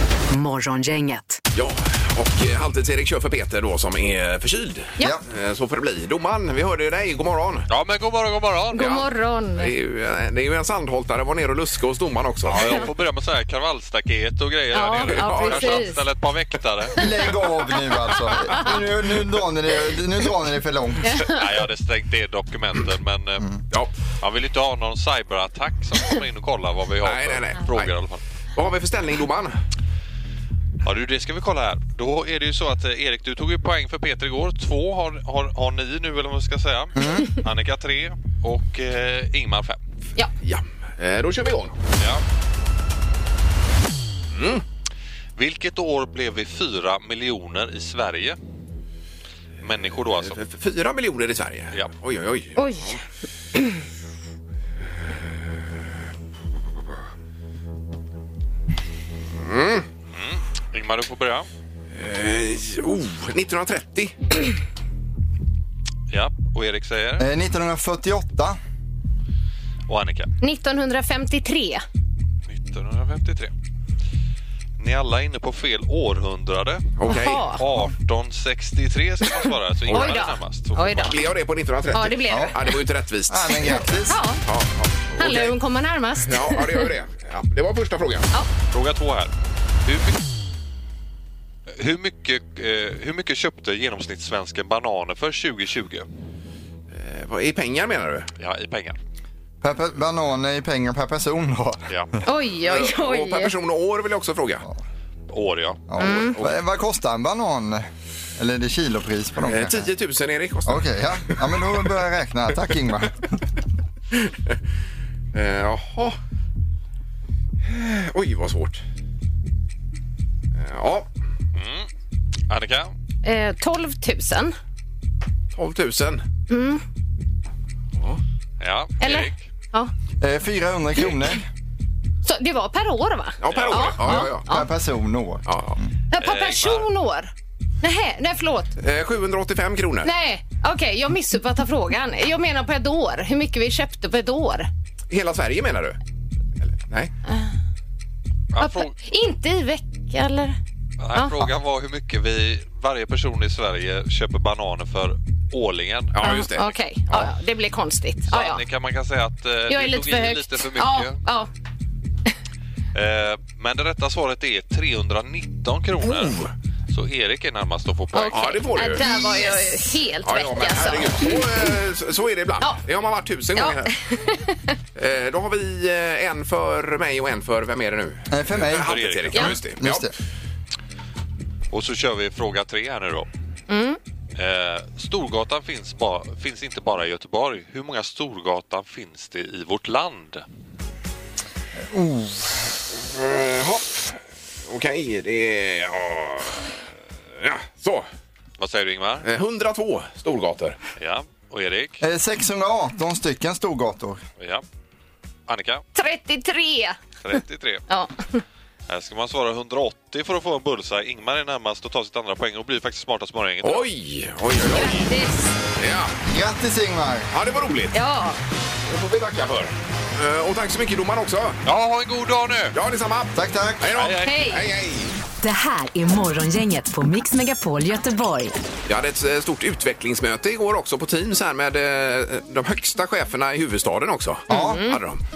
Morgongänget? Ja, och eh, Halvtids-Erik kör för Peter då som är förkyld. Ja. Eh, Så får det bli. Domaren, vi hörde ju dig. God morgon. Ja, men god morgon, god morgon. God morgon. Det är ju, eh, det är ju en sandholtare. Var nere och luska hos domaren också. Ja, jag får börja med så här kravallstaket och grejer Ja, där nere. ja, Kanske precis. anställa ett par väktare. Lägg av nu alltså. Nu, nu, drar ni det, nu drar ni det för långt. Nej, jag hade stängt ner dokumenten, men eh, Ja. man vill ju inte ha någon cyberattack som kommer in och kollar vad vi har Nej, för nej, nej. frågor Nej. i alla fall. Vad har vi för ställning domaren? Ja, du, det ska vi kolla här. Då är det ju så att eh, Erik, du tog ju poäng för Peter igår. Två har, har, har ni nu, eller vad man ska säga. Annika tre och eh, Ingmar fem. Ja. Ja, eh, då kör vi igång. Ja. Mm. Vilket år blev vi fyra miljoner i Sverige? Människor då alltså. F- Fyra miljoner i Sverige? Ja. Oj, oj, oj. Oj. Ingmar, du får börja. Eh, oh, 1930. Ja, och Erik Eh, säger. 1948. Och Annika. 1953. 1953. Ni alla är inne på fel århundrade. Okej. Jaha. 1863 ska man svara, så Ingmar Oj är då. närmast. Oj då. Blev jag det på 1930? Ja, det blev det. Ja, det var ju inte rättvist. Nej, men grattis. Ja, Ja, ja. handlar Okej. ju om att komma närmast. Ja, ja, det gör ju det. Ja, det var första frågan. Fråga två här. Hur mycket, hur mycket, eh, hur mycket köpte genomsnittssvensken bananer för 2020? Eh, vad- I pengar menar du? Ja, i pengar. Per, per, bananer i pengar per person då. Ja, Oj, oj, Och per oj. person och år vill jag också fråga. år ja. Ja. Mm. Vad, vad kostar en banan? Eller är det kilopris på dem? Eh, kanske? 10 000 Erik kostar Okej, ja. ja. men då börjar jag räkna. Tack Ingmar. eh, Jaha. Eh, Oj, vad svårt. Eh, Ja, Annika? Eh, 12 000. 12 000. Ja, Eller? Erik? Ja. Eh, 400 kronor Så det var per år, va? Ja, per år. Ja, ja, ja. per person och år. Ja, Ja, per Eh, person år? Nej, nej förlåt. ja. Mm. Eh, 785 kronor. Nej, okej, jag missuppfattar frågan. Jag menar på ett år, hur mycket vi köpte på ett år. Hela Sverige menar du? Eller, nej? Ja, Att- frå- Inte i vecka eller? nej, Ja. Frågan var hur mycket vi, varje person i Sverige köper bananer för årligen. Ja, just det. Ah, Okej, ja. ja, det blir konstigt. Så Ja, ja. Annika, man kan säga att eh, Jag är du lite tog för i högt. lite för mycket. ja, ja. Eh, men det rätta svaret är 319 kronor. Så Erik är närmast att få poäng. Oh. Okej. Ja, det får du ju. Äh, Där var jag ju helt Ja, väck ja, men alltså. herregud. Så, eh, så- så är det ibland. Ja. Det har man varit tusen Ja. gånger här. Eh, Då har vi eh, en för mig och en för, vem är det nu? Eh, för mig. Halvtids, Erik. Erik. Ja. Ja, just det. Just det. Och så kör vi fråga tre här nu då. Mm. Eh, Storgatan finns, ba- finns inte bara i Göteborg. Hur många Storgatan finns det i vårt land? Eh, hopp. Okej, det är... ja. Ja, så. Vad säger du Ingmar? Eh, 102 Storgator. Ja. Och Erik? Eh, 618 stycken storgator. Ja. Annika? 33! 33. Ja. Här ska man svara 180 för att få en bullseye. Ingmar är närmast och tar sitt andra poäng och blir faktiskt smartast på morgonen. Oj, oj, oj. oj. Grattis! Ja. Grattis Ingmar! ja, det var roligt. Ja, Det får vi tacka för. Eh, Och tack så mycket domaren också. Ja, ha en god dag nu! Ja, detsamma. Tack, tack! Hej då. Hej, hej. hej! Hej, hej. Det här är Morgongänget på Mix Megapol Göteborg. Jag hade ett eh, stort utvecklingsmöte igår också på Teams här med eh, de högsta cheferna i huvudstaden också. Ja. Hade de.